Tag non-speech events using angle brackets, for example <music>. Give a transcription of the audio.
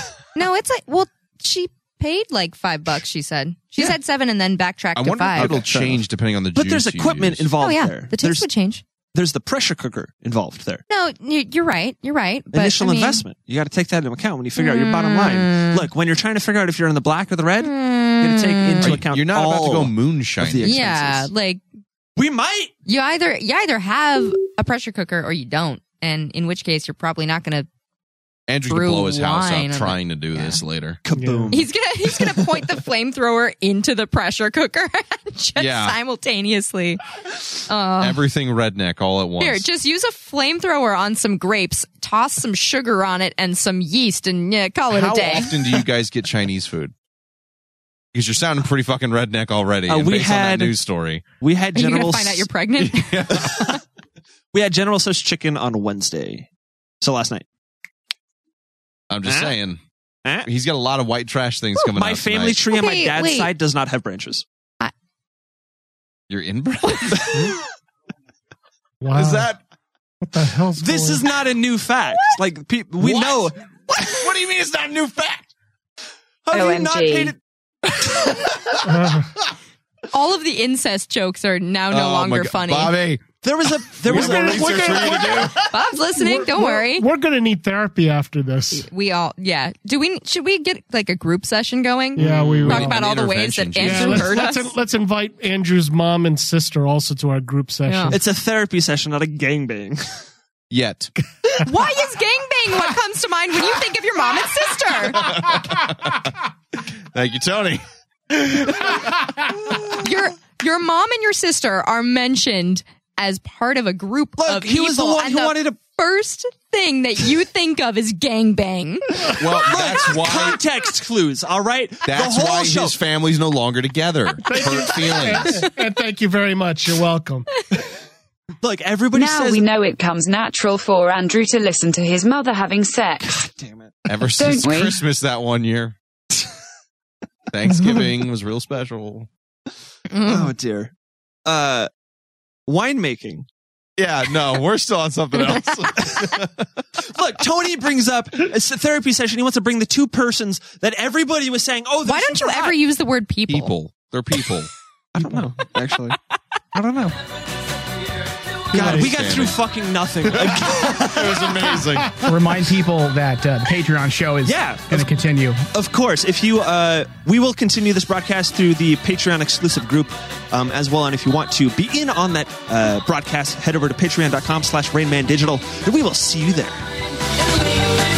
no, it's like well, she paid like five bucks. She said she said seven and then backtracked I to wonder five. if it'll change depending on the. But there's juice you equipment use. involved oh yeah, there. the There's- taste would change. There's the pressure cooker involved there. No, you- you're right. You're right. But Initial I mean- Mm. investment. You got to take that into account when you figure out your bottom line. Look, when you're trying to figure out if you're in the black or the red, you got to take into Are you- account. you're not about to all go of moonshine. the expenses. Yeah, like we might. You either you either have a pressure cooker or you don't, and in which case you're probably not gonna. Andrew brew can blow his house wine up on trying to do this later. Kaboom! He's gonna he's gonna point the flamethrower into the pressure cooker <laughs> just Yeah. simultaneously. Oh. Everything redneck all at once. Here, just use a flamethrower on some grapes, toss some sugar on it and some yeast, and yeah, call it How Oh, a day. <laughs> often do you guys get Chinese food? Because you're sounding pretty fucking redneck already. Uh, and we based on had- that news story. We had Are you General. gonna find out you're pregnant? we had General Tso's chicken on Wednesday, so last night. I'm just Huh? saying. He's got a lot of white trash things coming my out family tonight. tree on my Okay, dad's wait. side does not have branches. <laughs> You're inbred? Wow. Is that? What the hell? This is not a new fact. Like pe- we know. What do you mean it's not a new fact? Have you not OMG. paid it? <laughs> All of the incest jokes are now no Oh my longer God. funny. Bobby. There was a there We was have more a research we need to do. Bob's listening. We're- Don't we're- worry. We're gonna need therapy after this. We all, yeah. Do we? Should we get like a group session going? Yeah, we talk will. about An all the ways that Yeah, Andrew let's, hurt let's, us. let's invite Andrew's mom and sister also to our group session. It's a therapy session, not a gangbang. Yet. Why is gangbang what comes to mind when you think of your mom and sister? Thank you, Tony. your your mom and your sister are mentioned as part of a group of he people. was the one and who the wanted to- First thing that you think of is gangbang. <laughs> Well, that's why. Context clues, all right? That's the whole why show. his family's no <laughs> longer together. Hurt feelings. <laughs> and, and thank you very much. You're welcome. Look, everybody now says we know it comes natural for Andrew to listen to his mother having <laughs> sex. Ever Don't since we? Christmas that one year. Thanksgiving was real special. Mm-hmm. Oh dear. Uh winemaking. Yeah, no, we're still on something else. Look, Tony brings up it's a therapy session. He wants to bring the two persons that everybody was saying, "Oh, Why don't you ever use the word people? People. They're people. I don't know, actually. I don't know. God, God, we got damn through it. fucking <laughs> nothing. it was amazing. <laughs> Remind people that uh, the Patreon show is Yeah. going to continue. Of course, if you, uh, we will continue this broadcast through the Patreon exclusive group um, as well. And if you want to be in on that uh, broadcast, head over to patreon.com slash rainmandigital, and we will see you there.